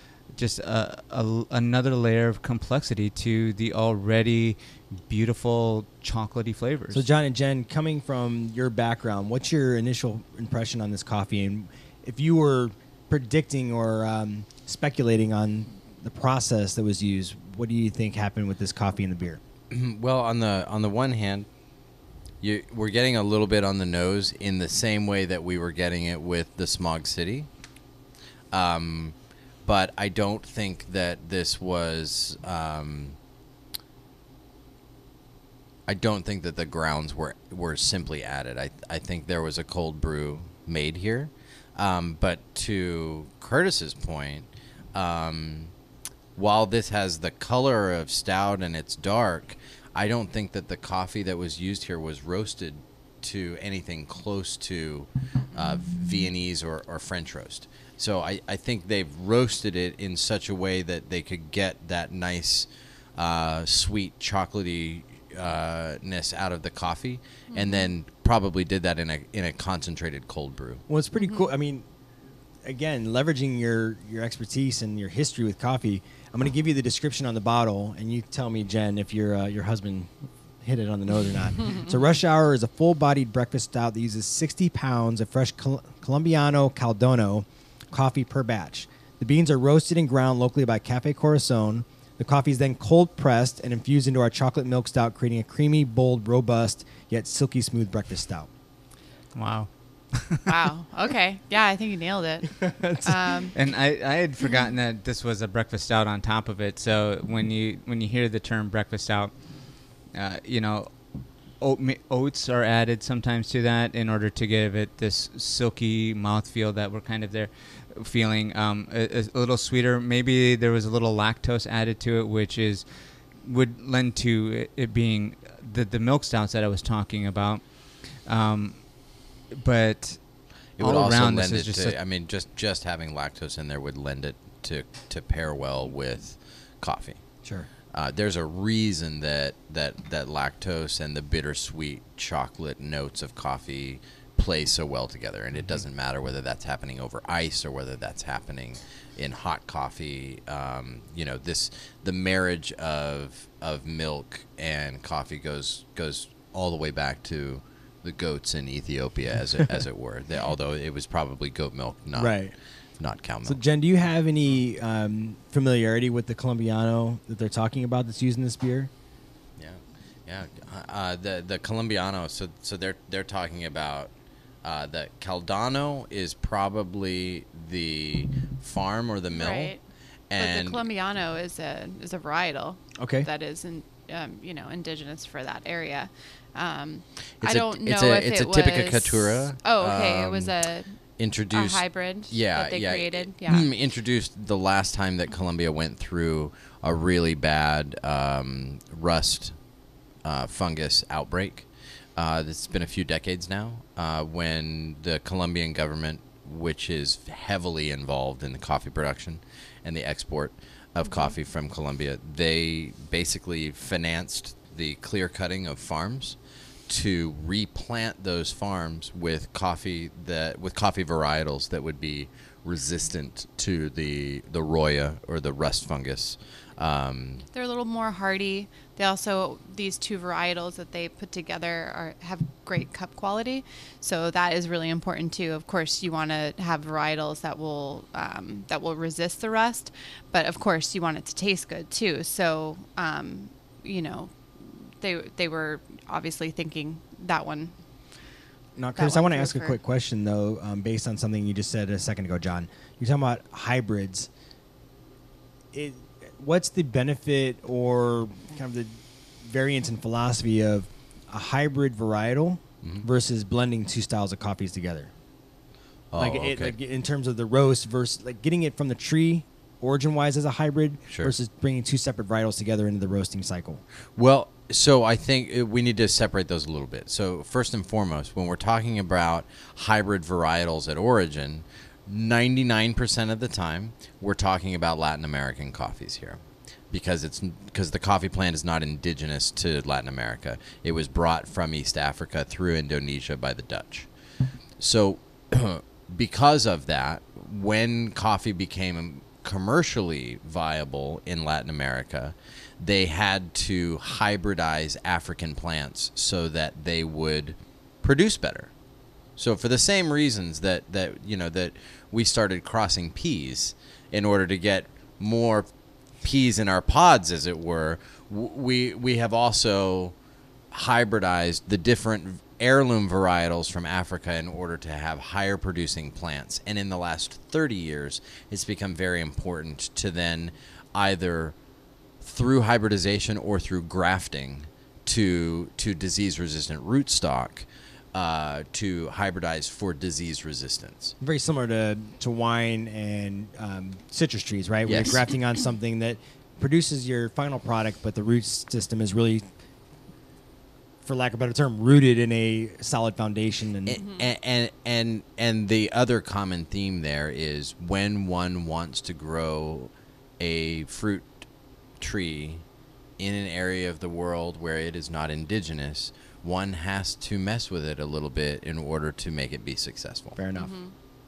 just a, a, another layer of complexity to the already beautiful chocolatey flavors. So, John and Jen, coming from your background, what's your initial impression on this coffee? And if you were predicting or um, speculating on the process that was used, what do you think happened with this coffee and the beer? well, on the on the one hand, you, we're getting a little bit on the nose in the same way that we were getting it with the Smog City. Um, but I don't think that this was. Um, I don't think that the grounds were were simply added. I I think there was a cold brew made here, um, but to Curtis's point, um, while this has the color of stout and it's dark, I don't think that the coffee that was used here was roasted to anything close to uh, Viennese or, or French roast. So I, I think they've roasted it in such a way that they could get that nice, uh, sweet, chocolatey uh, ness out of the coffee, mm-hmm. and then probably did that in a in a concentrated cold brew. Well, it's pretty mm-hmm. cool. I mean, again, leveraging your your expertise and your history with coffee, I'm going to give you the description on the bottle, and you tell me, Jen, if your uh, your husband hit it on the nose or not. so, Rush Hour is a full-bodied breakfast stout that uses 60 pounds of fresh Col- Colombiano Caldono coffee per batch. The beans are roasted and ground locally by Cafe Corazon. The coffee is then cold pressed and infused into our chocolate milk stout, creating a creamy, bold, robust, yet silky smooth breakfast stout. Wow wow. Okay. Yeah, I think you nailed it. Um, and I, I had forgotten that this was a breakfast out on top of it. So when you when you hear the term breakfast out, uh, you know, oat, oats are added sometimes to that in order to give it this silky mouthfeel that we're kind of there feeling. Um, a, a little sweeter. Maybe there was a little lactose added to it, which is would lend to it, it being the the milk stouts that I was talking about. Um, but it would also lend it to. I mean, just just having lactose in there would lend it to to pair well with coffee. Sure. Uh, there's a reason that, that that lactose and the bittersweet chocolate notes of coffee play so well together, and it mm-hmm. doesn't matter whether that's happening over ice or whether that's happening in hot coffee. Um, you know, this the marriage of of milk and coffee goes goes all the way back to the goats in Ethiopia, as it, as it were. They, although it was probably goat milk, not right. not cow milk. So, Jen, do you have any um, familiarity with the Colombiano that they're talking about that's used in this beer? Yeah, yeah. Uh, the the Colombiano. So so they're they're talking about. Uh, the Caldono is probably the farm or the mill, right. and but the Colombiano is a is a varietal. Okay. That is, in, um, you know, indigenous for that area. Um, I a, don't know it's a, if it's it a Typica Caturra. Oh, okay. Um, it was a introduced a hybrid. Yeah, that they yeah. created. Yeah, introduced the last time that Colombia went through a really bad um, rust uh, fungus outbreak. Uh, it's been a few decades now uh, when the Colombian government, which is heavily involved in the coffee production and the export of mm-hmm. coffee from Colombia, they basically financed the clear cutting of farms to replant those farms with coffee that with coffee varietals that would be resistant to the the roya or the rust fungus. Um, They're a little more hardy. They also these two varietals that they put together are have great cup quality, so that is really important too. Of course, you want to have varietals that will um, that will resist the rust, but of course you want it to taste good too. So um, you know, they they were obviously thinking that one. Now, Chris, I want to through ask a quick question though, um, based on something you just said a second ago, John. You're talking about hybrids. It, what's the benefit or kind of the variance in philosophy of a hybrid varietal Mhm. versus blending two styles of coffees together? oh, like, it, okay. like in terms of the roast versus like getting it from the tree origin wise as a hybrid Sure. versus bringing two separate varietals together into the roasting cycle. Well, so I think uh, we need to separate those a little bit. So first and foremost, when we're talking about hybrid varietals at origin, 99% of the time we're talking about Latin American coffees here. Because it's because the coffee plant is not indigenous to Latin America. It was brought from East Africa through Indonesia by the Dutch. So, because of that, when coffee became commercially viable in Latin America, they had to hybridize African plants so that they would produce better. So for the same reasons that that you know that we started crossing peas in order to get more peas in our pods, as it were, we we have also hybridized the different heirloom varietals from Africa in order to have higher producing plants. And in the last 30 years, it's become very important to then either through hybridization or through grafting to to disease resistant rootstock uh, to hybridize for disease resistance. very similar to, to wine and um, citrus trees, right? Where Yes. you're grafting on something that produces your final product, but the root system is really, for lack of a better term, rooted in a solid foundation. And and, and and and the other common theme there is when one wants to grow a fruit tree in an area of the world where it is not indigenous, one has to mess with it a little bit in order to make it be successful. fair enough. Mm-hmm.